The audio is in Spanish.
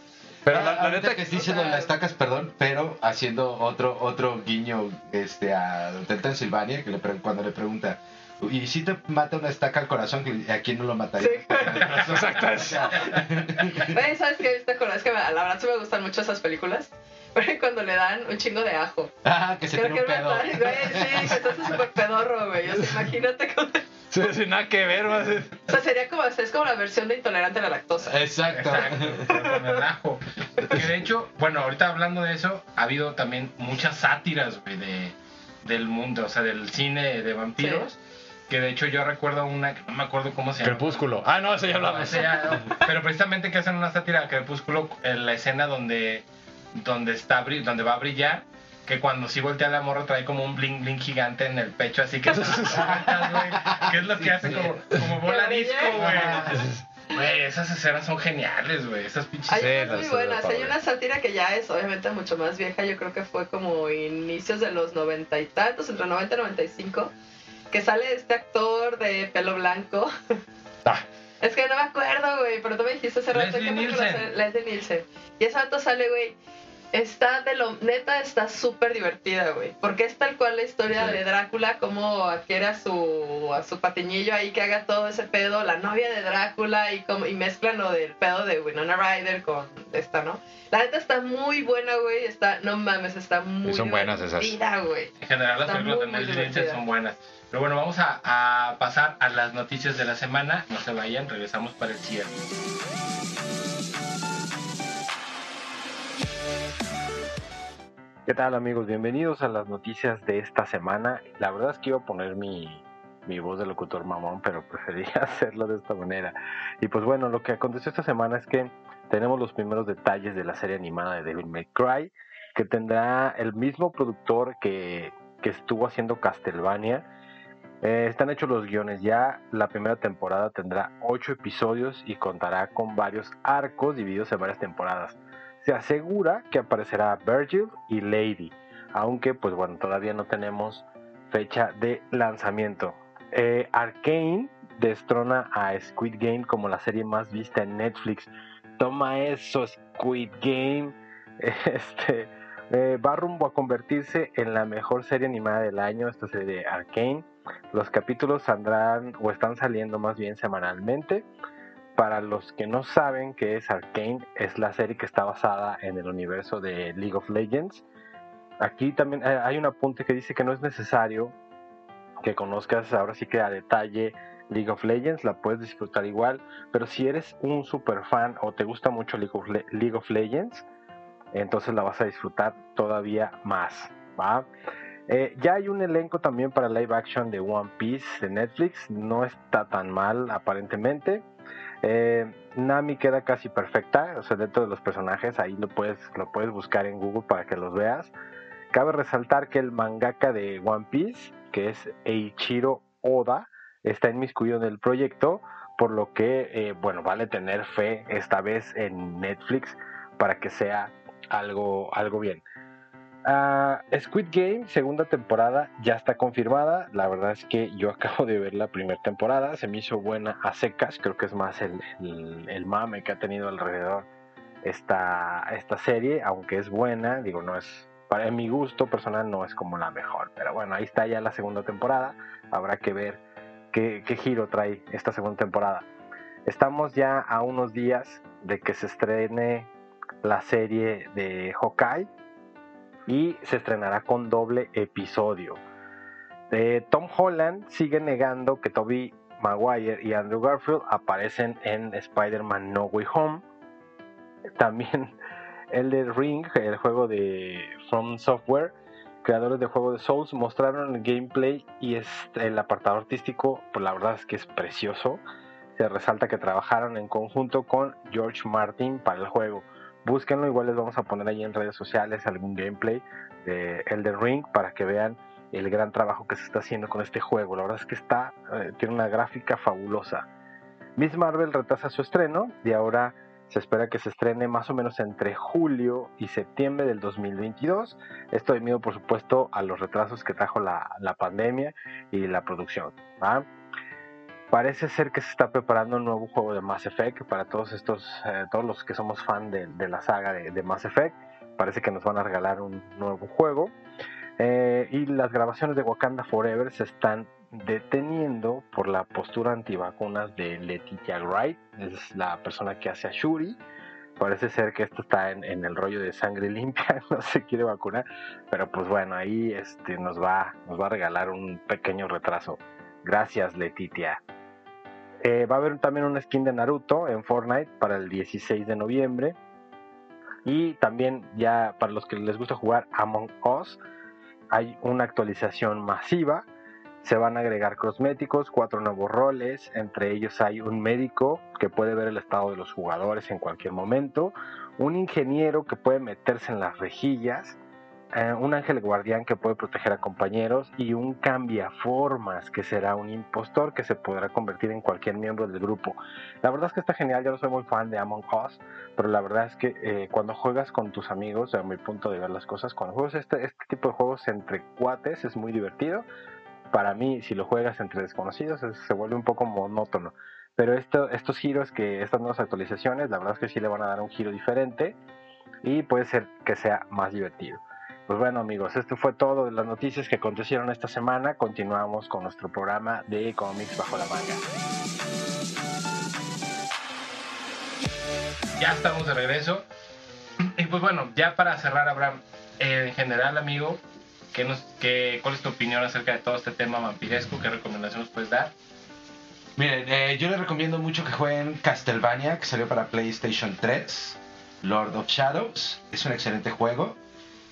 Pero la, la Ahorita neta que estoy diciendo las estacas, perdón, pero haciendo otro otro guiño este a Hotel Transilvania, que le pre- cuando le pregunta, ¿y si te mata una estaca al corazón? que ¿A quién no lo mataría? Sí. O exactas. sea, Güey, ¿sabes qué? ¿Te acuerdas? Es que me- la verdad sí me gustan mucho esas películas. Pero cuando le dan un chingo de ajo. ah, que se Creo tiene que un era pedo. tal, güey, sí, que estás súper pedorro, güey. O sea, imagínate con... O Sí, sin nada que ver, va a ser- sea, sería como, es como la versión de intolerante a la lactosa. Exacto. Exacto, pero con el ajo. Que de hecho, bueno, ahorita hablando de eso, ha habido también muchas sátiras, güey, de, del mundo, o sea, del cine de vampiros. Que de hecho yo recuerdo una, que no me acuerdo cómo se llama. Crepúsculo. Ah, no, eso ya O hablamos. sea, ah, pero precisamente que hacen una sátira a Crepúsculo en la escena donde, donde, está, bri- donde va a brillar. Que cuando sí voltea la morra trae como un bling bling gigante en el pecho, así que. güey, que es lo que hace como, como bola Que brille. disco, güey. Güey, esas escenas son geniales, güey. Esas pinches Hay Sí, unas muy las- buenas. Hay para una sátira que ya es obviamente mucho más vieja. Yo creo que fue como inicios de los noventa y tantos, entre 90 y 95. Que sale este actor de pelo blanco. Ah. Es que no me acuerdo, güey, pero tú me dijiste hace rato Leslie que Nielsen. Leslie Nielsen. Y esa rato sale, güey. Está de lo. Neta, está súper divertida, güey. Porque es tal cual la historia de Drácula, como adquiere a su, a su patiñillo ahí que haga todo ese pedo, la novia de Drácula y, como, y mezclan lo del pedo de Winona Ryder con esta, ¿no? La neta está muy buena, güey. Está, no mames, está muy. Y son buenas esas. divertida, güey. En general las Está películas de muy, muy Mel Gibson divertida. son buenas. Pero bueno, vamos a, a pasar a las noticias de la semana. No se vayan, regresamos para el cierre. ¿Qué tal amigos? Bienvenidos a las noticias de esta semana. La verdad es que iba a poner mi, mi voz de locutor mamón, pero prefería hacerlo de esta manera. Y pues bueno, lo que aconteció esta semana es que tenemos los primeros detalles de la serie animada de Devil May Cry, que tendrá el mismo productor que, que estuvo haciendo Castlevania. Eh, están hechos los guiones ya. La primera temporada tendrá 8 episodios y contará con varios arcos divididos en varias temporadas se asegura que aparecerá Virgil y Lady, aunque pues bueno, todavía no tenemos fecha de lanzamiento. Eh, Arkane destrona a Squid Game como la serie más vista en Netflix. Toma eso, Squid Game. Este eh, va rumbo a convertirse en la mejor serie animada del año, esta serie de Arkane. Los capítulos saldrán o están saliendo más bien semanalmente. Para los que no saben qué es Arkane, es la serie que está basada en el universo de League of Legends. Aquí también eh, hay un apunte que dice que no es necesario que conozcas ahora sí que a detalle League of Legends, la puedes disfrutar igual, pero si eres un super fan o te gusta mucho League of, Le- League of Legends, entonces la vas a disfrutar todavía más, ¿va? Eh, ya hay un elenco también para live action de One Piece de Netflix, no está tan mal aparentemente. Eh, Nami queda casi perfecta, o sea, dentro de los personajes, ahí lo puedes, lo puedes buscar en Google para que los veas. Cabe resaltar que el mangaka de One Piece, que es Eiichiro Oda, está inmiscuido en el proyecto, por lo que, eh, bueno, vale tener fe esta vez en Netflix para que sea algo, algo bien. Ah, Squid Game, segunda temporada, ya está confirmada. La verdad es que yo acabo de ver la primera temporada. Se me hizo buena a secas. Creo que es más el, el- el mame que ha tenido alrededor esta, esta serie. Aunque es buena, digo, no es. Para mi gusto personal no es como la mejor. Pero bueno, ahí está ya la segunda temporada. Habrá que ver qué, qué giro trae esta segunda temporada. Estamos ya a unos días de que se estrene la serie de Hawkeye y se estrenará con doble episodio. Eh, Tom Holland sigue negando que Toby Maguire y Andrew Garfield aparecen en Spider-Man No Way Home. También el de Ring, el juego de From Software, creadores del juego de Souls, mostraron el gameplay y este- el apartado artístico, pues la verdad es que es precioso. Se resalta que trabajaron en conjunto con George Martin para el juego búsquenlo, igual les vamos a poner ahí en redes sociales algún gameplay de Elden Ring para que vean el gran trabajo que se está haciendo con este juego. La verdad es que está, eh, tiene una gráfica fabulosa. Miss Marvel retrasa su estreno y ahora se espera que se estrene más o menos entre julio y septiembre del 2022. Esto debido, por supuesto, a los retrasos que trajo la, la pandemia y la producción. ¿va? Parece ser que se está preparando un nuevo juego de Mass Effect para todos estos, eh, todos los que somos fan de, de la saga de, de Mass Effect. Parece que nos van a regalar un nuevo juego. Eh, y las grabaciones de Wakanda Forever se están deteniendo por la postura antivacunas de Letitia Wright, es la persona que hace a Shuri. Parece ser que esto está en, en el rollo de sangre limpia, no se quiere vacunar, pero pues bueno, ahí este, nos, va, nos va a regalar un pequeño retraso. Gracias, Letitia. Eh, va a haber también un skin de Naruto en Fortnite para el 16 de noviembre. Y también ya para los que les gusta jugar Among Us, hay una actualización masiva. Se van a agregar cosméticos, cuatro nuevos roles, entre ellos hay un médico que puede ver el estado de los jugadores en cualquier momento, un ingeniero que puede meterse en las rejillas, eh, un ángel guardián que puede proteger a compañeros y un cambiaformas que será un impostor que se podrá convertir en cualquier miembro del grupo. La verdad es que está genial, yo no soy muy fan de Among Us, pero la verdad es que eh, cuando juegas con tus amigos, a mi punto de ver las cosas, cuando juegas este, este tipo de juegos entre cuates es muy divertido. Para mí, si lo juegas entre desconocidos, es- se vuelve un poco monótono. Pero esto, estos giros, que estas nuevas actualizaciones, la verdad es que sí le van a dar un giro diferente y puede ser que sea más divertido. Pues bueno amigos, esto fue todo de las noticias que acontecieron esta semana. Continuamos con nuestro programa de cómics bajo la manga. Ya estamos de regreso. Y pues bueno, ya para cerrar, Abraham, eh, en general, amigo, ¿qué nos, qué, ¿cuál es tu opinión acerca de todo este tema vampiresco? ¿Qué recomendaciones puedes dar? Miren, eh, yo les recomiendo mucho que jueguen Castlevania, que salió para PlayStation 3, Lord of Shadows, es un excelente juego.